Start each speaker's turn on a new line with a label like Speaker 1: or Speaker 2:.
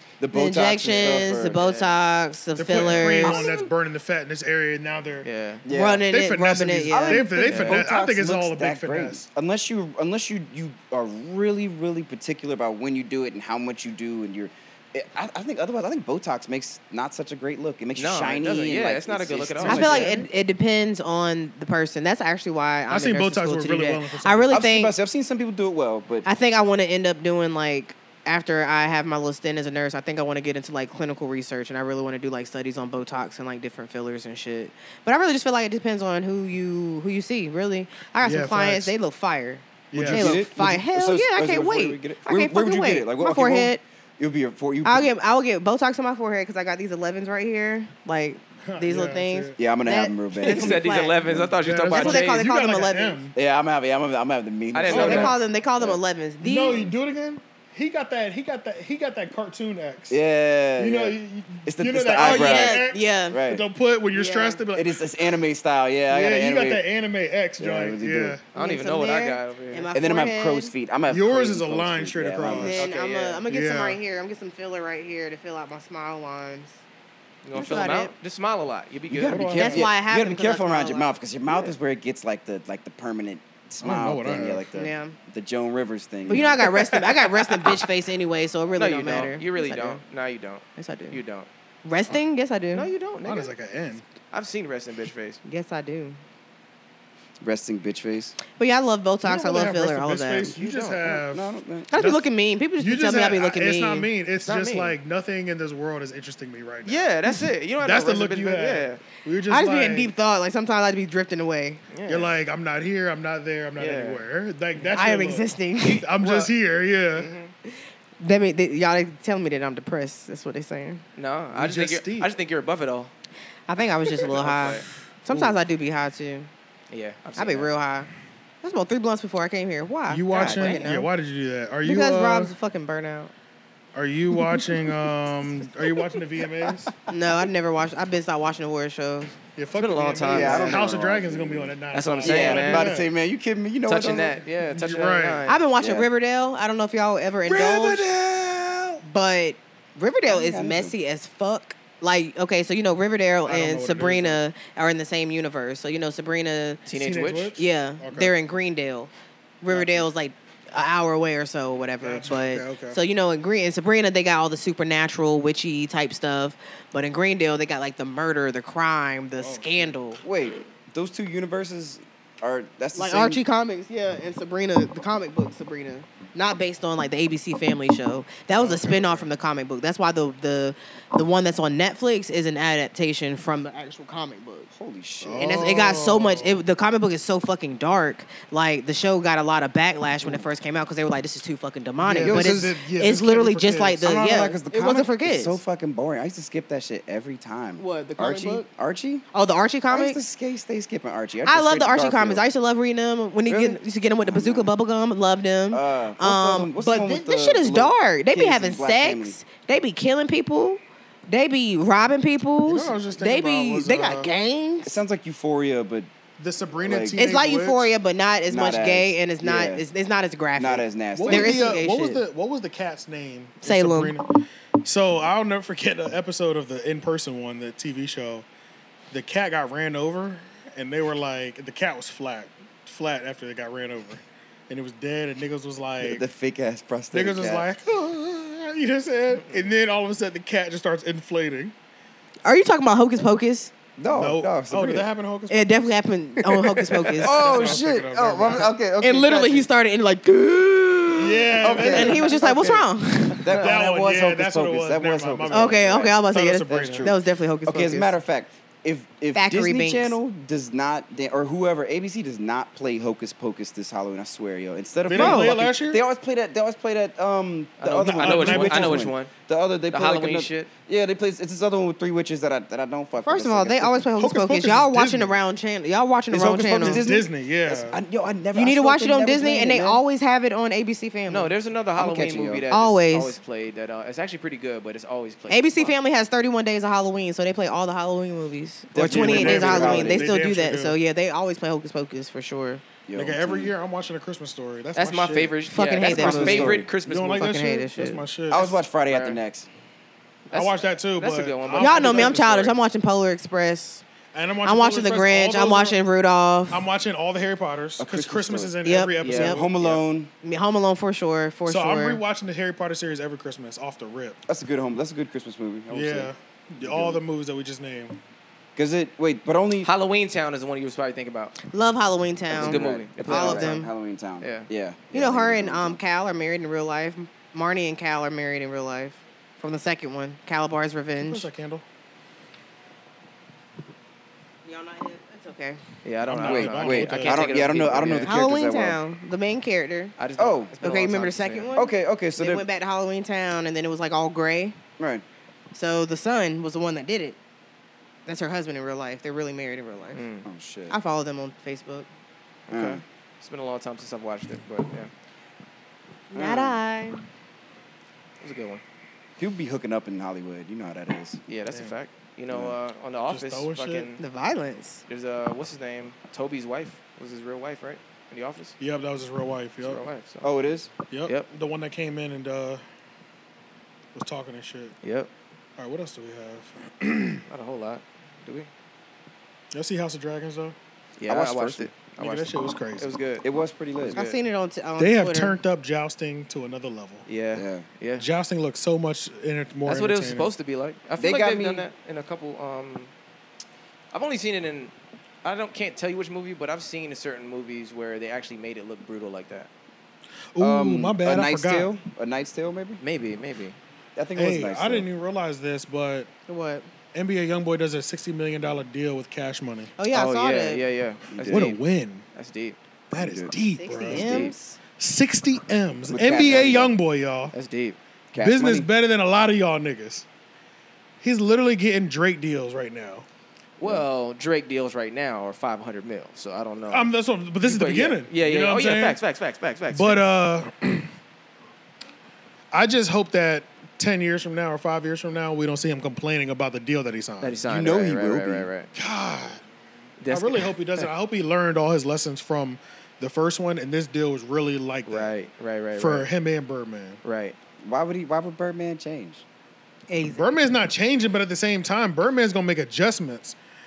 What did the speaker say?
Speaker 1: the
Speaker 2: The
Speaker 1: Botox and
Speaker 2: injections,
Speaker 1: stuff,
Speaker 2: the
Speaker 1: or-
Speaker 2: Botox, the
Speaker 3: they're putting cream on
Speaker 2: fillers,
Speaker 3: that's burning the fat in this area. Now they're
Speaker 4: Yeah.
Speaker 1: Yeah.
Speaker 2: running
Speaker 3: they
Speaker 2: it,
Speaker 3: finessing
Speaker 2: rubbing it.
Speaker 3: these.
Speaker 2: Yeah.
Speaker 3: They, they finesse. I
Speaker 1: Botox
Speaker 3: think it's
Speaker 1: looks
Speaker 3: all a big
Speaker 1: that great.
Speaker 3: finesse.
Speaker 1: Unless you unless you you are really really particular about when you do it and how much you do and you're. I, I think otherwise, I think Botox makes not such a great look. It makes
Speaker 4: No,
Speaker 1: you
Speaker 4: it
Speaker 1: shiny.
Speaker 4: doesn't.
Speaker 1: and,
Speaker 4: Yeah,
Speaker 1: like,
Speaker 4: it's not a good look at all.
Speaker 2: I feel like
Speaker 1: it,
Speaker 2: it, it depends on the person. That's actually why I'm
Speaker 3: I've seen
Speaker 2: in
Speaker 3: Botox
Speaker 2: nursing school
Speaker 3: work
Speaker 2: to do
Speaker 3: really
Speaker 2: that.
Speaker 3: well for some
Speaker 2: I really
Speaker 1: I've, seen,
Speaker 2: think
Speaker 1: I've seen some people do it well, but
Speaker 2: I think I want to end up doing like after I have my little stint as a nurse. I think I want to get into like clinical research, and I really want to do like studies on Botox and like different fillers and shit. But I really just feel like it depends on who you who you see. Really, I got
Speaker 3: Yeah,
Speaker 2: some clients.
Speaker 3: facts.
Speaker 2: They look fire.
Speaker 3: Would
Speaker 2: They
Speaker 3: you
Speaker 2: look
Speaker 1: Get it? Would
Speaker 2: fire.
Speaker 1: you-
Speaker 2: Hell
Speaker 1: so-
Speaker 2: yeah,
Speaker 1: so
Speaker 2: I can't
Speaker 1: where
Speaker 2: wait.
Speaker 1: would you get it?
Speaker 2: I
Speaker 1: Where-
Speaker 2: can't
Speaker 1: where would
Speaker 2: fucking
Speaker 1: you
Speaker 2: wait.
Speaker 1: get it? Like
Speaker 2: my
Speaker 1: okay, well,
Speaker 2: forehead.
Speaker 1: It'll be your for you.
Speaker 2: I'll get I'll get Botox on my forehead because I got these 11s right here, like these
Speaker 3: Yeah,
Speaker 2: little
Speaker 3: that's
Speaker 2: things.
Speaker 3: it.
Speaker 1: Yeah, I'm gonna have
Speaker 2: That-
Speaker 1: them real
Speaker 4: You
Speaker 1: bad.
Speaker 4: said these
Speaker 2: Flat.
Speaker 4: 11s. I thought you were talking
Speaker 2: that's
Speaker 4: about
Speaker 2: what they call
Speaker 4: J's.
Speaker 2: it.
Speaker 3: You got
Speaker 2: them
Speaker 3: like an
Speaker 2: 11s.
Speaker 3: M.
Speaker 1: Yeah, I'm having I'm having, I'm having the meeting.
Speaker 4: I didn't
Speaker 2: No,
Speaker 4: know
Speaker 2: they
Speaker 4: that.
Speaker 2: call them they call them 11s. These
Speaker 3: No, you do it again. He got that. He got that. He got that cartoon X.
Speaker 1: Yeah,
Speaker 3: You know,
Speaker 1: yeah.
Speaker 3: you, you-
Speaker 1: It's the-
Speaker 3: you know
Speaker 1: it's the
Speaker 3: that
Speaker 1: eyebrow.
Speaker 2: yeah,
Speaker 3: X
Speaker 2: yeah.
Speaker 1: right.
Speaker 3: They'll put when you're
Speaker 2: Yeah.
Speaker 3: stressed. They'll be like,
Speaker 1: It is it's anime style. Yeah, I got
Speaker 3: yeah,
Speaker 1: an
Speaker 3: you
Speaker 1: anime.
Speaker 3: got that anime X
Speaker 1: Yeah, I
Speaker 3: joint.
Speaker 1: really
Speaker 3: Yeah,
Speaker 1: do.
Speaker 4: I don't
Speaker 2: Need
Speaker 4: even
Speaker 2: some
Speaker 4: know what I
Speaker 2: there
Speaker 4: got over here.
Speaker 2: and my
Speaker 1: and then I'm gonna have
Speaker 2: forehead.
Speaker 1: crow's feet. I'm gonna have
Speaker 3: Yours
Speaker 1: crazy
Speaker 3: is a
Speaker 1: crow's
Speaker 3: line
Speaker 1: feet.
Speaker 3: straight
Speaker 1: Yeah, I'm
Speaker 3: across.
Speaker 2: And
Speaker 1: gonna-
Speaker 2: then
Speaker 4: Okay,
Speaker 2: I'm,
Speaker 4: yeah.
Speaker 2: gonna, I'm gonna get some
Speaker 3: Yeah.
Speaker 2: right here. I'm gonna get some filler right here to fill out my smile lines.
Speaker 4: You gonna
Speaker 2: That's
Speaker 4: fill them
Speaker 2: about
Speaker 4: out? Just smile a lot. You'll be good.
Speaker 1: You gotta be careful.
Speaker 2: That's why I have
Speaker 1: You gotta
Speaker 2: them,
Speaker 1: be
Speaker 2: 'cause I
Speaker 1: careful around your
Speaker 2: smile a
Speaker 1: mouth because your mouth is where it gets like the like the permanent smile
Speaker 3: what I
Speaker 1: thing. Yeah,
Speaker 3: have.
Speaker 1: like the
Speaker 2: Yeah.
Speaker 1: the Joan Rivers thing.
Speaker 2: But you know I got resting. I got resting bitch face anyway, so it really
Speaker 4: No,
Speaker 2: don't
Speaker 4: you
Speaker 2: matter.
Speaker 4: don't. You really
Speaker 2: Yes, I
Speaker 4: don't. No, you don't.
Speaker 2: Yes, I do.
Speaker 4: You don't.
Speaker 2: Resting? Yes, I do.
Speaker 4: No, you don't.
Speaker 3: Mine is
Speaker 4: Nigga.
Speaker 3: like an N.
Speaker 4: I've seen rest in bitch face.
Speaker 2: Yes, I do.
Speaker 1: resting bitch face.
Speaker 2: But yeah, I love
Speaker 3: You
Speaker 2: Botox.
Speaker 3: don't
Speaker 2: I
Speaker 3: really
Speaker 2: love
Speaker 3: have
Speaker 2: filler.
Speaker 3: rest
Speaker 2: All of
Speaker 3: of bitch
Speaker 2: that.
Speaker 3: face. You just
Speaker 1: No,
Speaker 3: have.
Speaker 1: no, I don't think-
Speaker 2: I don't be
Speaker 3: That's-
Speaker 2: looking mean. People just,
Speaker 3: You
Speaker 2: be
Speaker 3: just
Speaker 2: telling me I
Speaker 3: have,
Speaker 2: be looking
Speaker 3: it's
Speaker 2: mean.
Speaker 3: not mean. It's
Speaker 4: not
Speaker 3: just
Speaker 4: mean.
Speaker 3: like nothing in this world is interesting to me right now.
Speaker 4: Yeah, that's it. You don't have
Speaker 3: that's
Speaker 4: no
Speaker 3: the look
Speaker 4: rest in
Speaker 3: you
Speaker 4: bitch face.
Speaker 3: have. We were just
Speaker 2: I just
Speaker 3: like,
Speaker 2: be in deep thought. Like sometimes I would be drifting away.
Speaker 4: Yeah.
Speaker 3: You're like, I'm not here. I'm not there. I'm not
Speaker 4: Yeah.
Speaker 3: anywhere. Like that's.
Speaker 2: I
Speaker 3: your
Speaker 2: am
Speaker 3: look.
Speaker 2: existing. mm-hmm.
Speaker 3: I'm just
Speaker 4: Well-
Speaker 3: here. Yeah.
Speaker 2: they, mean- they, y'all they telling me that I'm depressed. That's what they're saying.
Speaker 4: no,
Speaker 3: You
Speaker 4: I just,
Speaker 3: just
Speaker 4: think you're,
Speaker 3: deep.
Speaker 4: I just think you're above it all.
Speaker 2: I think I was just a little high. Sometimes I do be high too.
Speaker 4: Yeah, I've
Speaker 2: I
Speaker 4: seen
Speaker 2: be
Speaker 4: that.
Speaker 2: real high. I smoked three blunts before I came here. Why?
Speaker 3: You
Speaker 2: God
Speaker 3: watching?
Speaker 2: damn it.
Speaker 3: yeah. Why did you do that? Are you?
Speaker 2: Because
Speaker 3: uh,
Speaker 2: Rob's a fucking burnout.
Speaker 3: Are you watching? Um. Are you watching the VMAs?
Speaker 2: No, I've never watched. I've been stopped watching award shows.
Speaker 3: Yeah, fuck
Speaker 4: been a
Speaker 3: the
Speaker 4: long
Speaker 3: VMAs.
Speaker 4: time.
Speaker 1: Yeah, I don't
Speaker 3: House of
Speaker 1: know.
Speaker 3: Dragons is gonna be on at nine.
Speaker 4: That's what I'm
Speaker 1: Yeah,
Speaker 4: saying,
Speaker 1: I'm
Speaker 4: man.
Speaker 1: about to say, man, you kidding me? You know
Speaker 4: touching
Speaker 1: what? I was-
Speaker 4: that. Yeah, touching
Speaker 3: Right.
Speaker 4: that.
Speaker 2: I've been watching
Speaker 1: Yeah.
Speaker 2: Riverdale. I don't know if y'all ever indulged, but Riverdale is messy as fuck. Like, okay, so you know Riverdale
Speaker 3: I don't know
Speaker 2: and
Speaker 3: what it is,
Speaker 2: Sabrina are in the same universe. So you know Sabrina,
Speaker 4: Teenage,
Speaker 3: Teenage
Speaker 4: Witch.
Speaker 3: Witch?
Speaker 2: yeah,
Speaker 3: Okay.
Speaker 2: they're in Greendale. Riverdale's like an hour away or so, or whatever.
Speaker 3: Gotcha.
Speaker 2: But
Speaker 3: Okay, okay.
Speaker 2: so you know, in Green in Sabrina, they got all the supernatural, witchy type stuff. But in Greendale, they got like the murder, the crime,
Speaker 3: Oh,
Speaker 2: the scandal.
Speaker 1: Wait, those two universes are that's the
Speaker 2: like
Speaker 1: same-
Speaker 2: Archie comics, yeah, and Sabrina, the comic book Sabrina, not based on like the ABC Family show. That was a spin-off from the comic book. That's why the the the one that's on Netflix is an adaptation from the actual comic book.
Speaker 1: Holy shit!
Speaker 2: And that's, it got so much. It, the comic book is so fucking dark. Like the show got a lot of backlash when it first came out because they were like, "This is too fucking demonic."
Speaker 3: Yeah,
Speaker 2: but
Speaker 3: this
Speaker 2: it's
Speaker 3: is it. Yeah, this
Speaker 2: it's
Speaker 3: can't be
Speaker 2: literally
Speaker 3: for
Speaker 2: just like
Speaker 3: kids.
Speaker 2: the
Speaker 1: I'm not gonna
Speaker 2: yeah.
Speaker 1: lie, 'cause the
Speaker 2: it
Speaker 1: comic
Speaker 2: wasn't for
Speaker 1: is
Speaker 2: kids.
Speaker 1: So fucking boring. I used to skip that shit every time.
Speaker 2: What, the comic
Speaker 1: Archie?
Speaker 2: book?
Speaker 1: Archie?
Speaker 2: oh, the
Speaker 1: I
Speaker 2: Archie
Speaker 1: used
Speaker 2: comics.
Speaker 1: to skate, stay skipping Archie.
Speaker 2: I love the Archie comics. I used to love reading them when he
Speaker 1: Really?
Speaker 2: get, used to get them with the bazooka bubble gum. Loved them.
Speaker 1: Uh, what's the one-
Speaker 2: um,
Speaker 1: what's the
Speaker 2: but
Speaker 1: one
Speaker 2: this,
Speaker 1: with
Speaker 2: this
Speaker 1: the
Speaker 2: shit is
Speaker 1: little
Speaker 2: dark. They
Speaker 1: kids
Speaker 2: be
Speaker 1: and
Speaker 2: having
Speaker 1: black
Speaker 2: sex.
Speaker 1: families?
Speaker 2: They be killing people. They be robbing people.
Speaker 3: You know what I was just
Speaker 2: they
Speaker 3: thinking
Speaker 2: be
Speaker 3: about was,
Speaker 2: they
Speaker 3: uh,
Speaker 2: got gangs.
Speaker 1: It sounds like Euphoria, but
Speaker 3: The Sabrina.
Speaker 1: Like-
Speaker 3: Teenage
Speaker 2: It's like
Speaker 3: Witch.
Speaker 2: Euphoria, but not as
Speaker 1: Not
Speaker 2: much
Speaker 1: as-
Speaker 2: gay, and it's not
Speaker 1: yeah.
Speaker 2: it's, it's not as graphic.
Speaker 1: not as nasty.
Speaker 3: What
Speaker 2: There
Speaker 3: was
Speaker 2: is
Speaker 3: the,
Speaker 2: some
Speaker 3: uh,
Speaker 2: gay
Speaker 3: what was
Speaker 2: shit.
Speaker 3: the what was the cat's name? in
Speaker 2: Salem.
Speaker 3: Sabrina? So I'll never forget an episode of the in person one, the TV show. The cat got ran over, and they were like, the cat was flat, flat after it got ran over, and it was dead. And niggas was like,
Speaker 1: the fake ass prosthetic.
Speaker 3: niggas was
Speaker 1: cat.
Speaker 3: like, "Ah," you know what I'm saying? And then all of a sudden, the cat just starts inflating.
Speaker 2: Are you talking about Hocus Pocus?
Speaker 1: no,
Speaker 3: No,
Speaker 1: no.
Speaker 3: oh,
Speaker 1: Sabrina.
Speaker 3: did that happen? in Hocus
Speaker 2: It definitely happened on Hocus Pocus.
Speaker 3: what I
Speaker 1: Oh
Speaker 3: was
Speaker 1: shit!
Speaker 3: thinking of.
Speaker 1: Oh,
Speaker 3: Never mind.
Speaker 1: well, okay, okay.
Speaker 2: and literally, he started and like,
Speaker 3: Yeah,
Speaker 1: Okay.
Speaker 3: man.
Speaker 2: and he was just like, "What's
Speaker 1: Okay.
Speaker 2: wrong?"
Speaker 1: that, that,
Speaker 3: that one,
Speaker 1: was
Speaker 3: yeah,
Speaker 1: Hocus
Speaker 3: that's what it
Speaker 1: Pocus.
Speaker 3: was.
Speaker 1: That
Speaker 3: Never
Speaker 1: was
Speaker 3: mind, my
Speaker 1: Hocus.
Speaker 3: bad.
Speaker 1: Pocus.
Speaker 2: Okay, okay, I was about to say
Speaker 3: Thought it was
Speaker 2: yeah, that-
Speaker 3: Sabrina.
Speaker 2: that was definitely Hocus
Speaker 1: Okay,
Speaker 2: Pocus.
Speaker 1: as a matter of fact, if if
Speaker 2: Factory
Speaker 1: Disney
Speaker 2: Binks.
Speaker 1: Channel does not da- or whoever ABC does not play Hocus Pocus this Halloween, I swear, yo. Instead of
Speaker 3: They
Speaker 1: playing
Speaker 3: didn't play it
Speaker 1: fucking-
Speaker 3: last year?
Speaker 1: They always play that. They always play that. Um, the
Speaker 4: I know-
Speaker 1: other
Speaker 4: I
Speaker 1: one.
Speaker 3: know
Speaker 1: the
Speaker 3: which
Speaker 1: Three
Speaker 3: one, I
Speaker 4: know
Speaker 1: Witches
Speaker 4: which one.
Speaker 1: The other they
Speaker 4: The
Speaker 1: play like
Speaker 4: Halloween
Speaker 1: another-
Speaker 4: shit?
Speaker 1: Yeah, they play. It's this other one with three witches that I that I don't fuck. with.
Speaker 2: First
Speaker 1: That's
Speaker 2: of all,
Speaker 1: like a
Speaker 2: they
Speaker 1: different-
Speaker 2: always play Hocus
Speaker 3: Hocus
Speaker 2: Pocus.
Speaker 3: Pocus
Speaker 2: Y'all
Speaker 3: is
Speaker 2: watching the
Speaker 3: Disney.
Speaker 2: wrong channel. Y'all watching the
Speaker 1: It's
Speaker 2: wrong
Speaker 1: Hocus
Speaker 2: channel.
Speaker 1: Pocus Disney?
Speaker 3: Disney, yeah.
Speaker 1: That's- I, yo, I never.
Speaker 2: You
Speaker 1: I
Speaker 2: need to
Speaker 1: swear
Speaker 2: watch it
Speaker 1: they
Speaker 2: on
Speaker 1: never
Speaker 2: Disney,
Speaker 1: played
Speaker 2: and they
Speaker 1: it, man.
Speaker 2: always have it on ABC Family.
Speaker 4: No, there's another
Speaker 1: I'ma catch
Speaker 4: Halloween
Speaker 1: you, yo.
Speaker 4: movie that is
Speaker 2: Always.
Speaker 4: always played that uh, it's actually pretty good, but it's always played.
Speaker 2: ABC Family has 31 days of Halloween, so they play all the Halloween movies.
Speaker 1: Definitely.
Speaker 2: Or 28
Speaker 1: They
Speaker 2: days of
Speaker 1: damn sure
Speaker 2: Halloween.
Speaker 1: do.
Speaker 2: They
Speaker 3: They
Speaker 2: still
Speaker 3: damn
Speaker 2: do
Speaker 3: sure
Speaker 2: that.
Speaker 3: do.
Speaker 2: So yeah, they always play Hocus Pocus for sure.
Speaker 1: Yo,
Speaker 3: Nigga, every
Speaker 1: dude.
Speaker 3: year I'm watching a Christmas story. That's,
Speaker 4: That's my
Speaker 3: shit.
Speaker 4: favorite.
Speaker 2: Fucking
Speaker 4: yeah,
Speaker 2: hate
Speaker 4: that's
Speaker 2: that
Speaker 4: my
Speaker 2: movie.
Speaker 4: favorite Christmas
Speaker 3: You don't like
Speaker 4: movie.
Speaker 3: that
Speaker 2: Fucking
Speaker 3: shit?
Speaker 2: hate that
Speaker 3: That's
Speaker 2: shit.
Speaker 3: my shit.
Speaker 1: I always watch Friday After
Speaker 4: Alright.
Speaker 1: Next.
Speaker 3: I
Speaker 4: That's-
Speaker 3: watch that too.
Speaker 4: that's a
Speaker 3: but
Speaker 4: good one, but
Speaker 3: I'm
Speaker 2: Y'all
Speaker 3: watching
Speaker 2: know me. I'm
Speaker 3: Christmas
Speaker 2: childish.
Speaker 3: story.
Speaker 2: I'm watching Polar Express.
Speaker 3: And I'm
Speaker 2: I'm watching The
Speaker 3: Polar Express,
Speaker 2: Grinch.
Speaker 3: all
Speaker 2: I'm
Speaker 3: those
Speaker 2: watching
Speaker 3: are-
Speaker 2: Rudolph.
Speaker 3: I'm watching all the Harry Potters because
Speaker 1: Christmas
Speaker 3: Christmas
Speaker 1: story.
Speaker 3: is in
Speaker 2: Yep,
Speaker 3: every episode.
Speaker 2: yep.
Speaker 1: Home Alone.
Speaker 2: I mean, Home Alone for sure. For
Speaker 3: So
Speaker 2: sure.
Speaker 3: I'm rewatching the Harry Potter series every Christmas off the rip.
Speaker 1: That's a good home. That's a good Christmas movie. I would
Speaker 3: Yeah.
Speaker 1: say.
Speaker 3: All the movies that we just named.
Speaker 1: Cause it wait, but only
Speaker 4: Halloween Town is the one you was probably thinking about.
Speaker 2: Love Halloween Town.
Speaker 4: It's a good movie. They play
Speaker 2: All
Speaker 4: it
Speaker 2: of
Speaker 4: right.
Speaker 2: them.
Speaker 1: Halloween Town.
Speaker 4: Yeah.
Speaker 1: yeah.
Speaker 2: You know, her and um, Cal are married in real life. Marnie and Cal are married in real life. From the second one, Calabar's
Speaker 3: Where's
Speaker 2: Revenge.
Speaker 3: that candle?
Speaker 2: Y'all not here? That's okay.
Speaker 4: Yeah, I don't
Speaker 3: I'm
Speaker 4: know.
Speaker 3: not-
Speaker 1: Wait,
Speaker 4: I don't know.
Speaker 1: wait.
Speaker 4: I
Speaker 1: I,
Speaker 4: can't take
Speaker 1: don't.
Speaker 4: it
Speaker 1: Yeah, I
Speaker 4: as
Speaker 1: don't know. I don't know the
Speaker 4: people,
Speaker 2: Halloween
Speaker 1: characters that well.
Speaker 2: Town, the main character.
Speaker 4: I just,
Speaker 1: Oh.
Speaker 4: it's been a
Speaker 2: Okay,
Speaker 4: long
Speaker 2: you remember
Speaker 4: time
Speaker 2: the
Speaker 4: since I've
Speaker 2: second
Speaker 4: seen it.
Speaker 2: one?
Speaker 1: Okay, okay. So
Speaker 2: they
Speaker 1: they're-
Speaker 2: went back to Halloween Town, and then it was like all gray.
Speaker 1: Right.
Speaker 2: So the son was the one that did it. That's her husband in real life. They're really married in real life.
Speaker 4: Mm.
Speaker 1: Oh shit. Mm.
Speaker 2: I follow them on Facebook.
Speaker 1: Okay.
Speaker 4: It's been a long time since I've watched it, but yeah,
Speaker 3: Mm.
Speaker 2: Not I.
Speaker 4: it was a good one.
Speaker 1: People be hooking up in Hollywood. You know how that is.
Speaker 4: Yeah, that's a
Speaker 3: Yeah.
Speaker 4: fact. You know, uh, on The Office,
Speaker 3: throwing shit.
Speaker 4: fucking,
Speaker 2: The violence.
Speaker 4: there's a what's his name? Toby's wife was his real wife, right? In The Office,
Speaker 3: Yep, that was his real wife.
Speaker 4: His real
Speaker 3: Yep.
Speaker 4: wife. So.
Speaker 1: Oh, it is.
Speaker 3: Yep.
Speaker 4: Yep.
Speaker 3: The one that came in and uh, was talking and shit.
Speaker 4: Yep,
Speaker 3: All right, what else do we have?
Speaker 4: not a whole lot. Do we?
Speaker 3: Y'all see House of Dragons though?
Speaker 4: Yeah,
Speaker 1: watched
Speaker 4: I watched
Speaker 1: first
Speaker 4: it. I
Speaker 3: Nigga,
Speaker 4: watched
Speaker 3: that shit
Speaker 4: it.
Speaker 3: was crazy.
Speaker 4: It was good.
Speaker 1: It was pretty lit.
Speaker 4: It
Speaker 2: I've
Speaker 4: good.
Speaker 2: seen it on, t- on
Speaker 3: they have
Speaker 2: Twitter.
Speaker 3: turned up jousting to another level.
Speaker 4: yeah,
Speaker 1: Yeah.
Speaker 4: yeah.
Speaker 3: Jousting looks so much enter- more.
Speaker 4: That's what it was
Speaker 3: entertaining.
Speaker 4: supposed to be like. I
Speaker 1: They
Speaker 4: feel like
Speaker 1: got
Speaker 4: they've
Speaker 1: me-
Speaker 4: done that in a couple. Um, I've only seen it in. I don't can't tell you which movie, but I've seen in certain movies where they actually made it look brutal like that.
Speaker 3: Ooh,
Speaker 1: Um,
Speaker 3: my bad.
Speaker 1: A
Speaker 3: I
Speaker 1: Night's
Speaker 3: forgot.
Speaker 1: Tale. A Night's Tale, maybe.
Speaker 4: Maybe, maybe.
Speaker 1: I think it was.
Speaker 3: Hey,
Speaker 1: Night's
Speaker 3: I didn't
Speaker 1: Tale.
Speaker 3: even realize this, but
Speaker 2: What?
Speaker 3: NBA YoungBoy does a sixty million dollar deal with Cash Money.
Speaker 2: Oh yeah,
Speaker 4: oh
Speaker 2: I saw
Speaker 4: yeah,
Speaker 2: that.
Speaker 4: yeah, yeah. That's
Speaker 3: What a
Speaker 4: deep.
Speaker 3: win!
Speaker 4: That's deep.
Speaker 3: That is
Speaker 1: Dude.
Speaker 3: deep,
Speaker 2: 60
Speaker 3: bro.
Speaker 2: M's.
Speaker 3: Sixty M's.
Speaker 1: With
Speaker 3: NBA
Speaker 1: Cash Money.
Speaker 3: YoungBoy, y'all.
Speaker 4: That's deep.
Speaker 1: Cash
Speaker 3: Business
Speaker 1: Money.
Speaker 3: better than a lot of y'all niggas. He's literally getting Drake deals right now.
Speaker 4: Well, Drake deals right now are 500 mil, so I don't know.
Speaker 3: Um, that's what, but this is the
Speaker 4: But
Speaker 3: beginning.
Speaker 4: Yeah, yeah,
Speaker 3: You
Speaker 4: yeah.
Speaker 3: know
Speaker 4: oh,
Speaker 3: what I'm
Speaker 4: yeah.
Speaker 3: saying?
Speaker 4: Facts, facts, facts, facts, facts.
Speaker 3: But uh, I just hope that ten years from now or five years from now, we don't see him complaining about the deal that he signed.
Speaker 4: that he signed.
Speaker 1: You know
Speaker 4: right,
Speaker 1: he
Speaker 4: right,
Speaker 1: will
Speaker 4: right,
Speaker 1: be.
Speaker 4: Right, right.
Speaker 3: God,
Speaker 4: That's-
Speaker 3: I really hope he doesn't. I hope he learned all his lessons from the first one, and this deal was really like that
Speaker 4: Right, right, right.
Speaker 3: for
Speaker 4: right.
Speaker 3: him and Birdman.
Speaker 4: Right.
Speaker 3: e-
Speaker 1: Why would he? Why would Birdman change?
Speaker 2: Ex-
Speaker 3: Birdman's not changing, but at the same time, Birdman's gonna make adjustments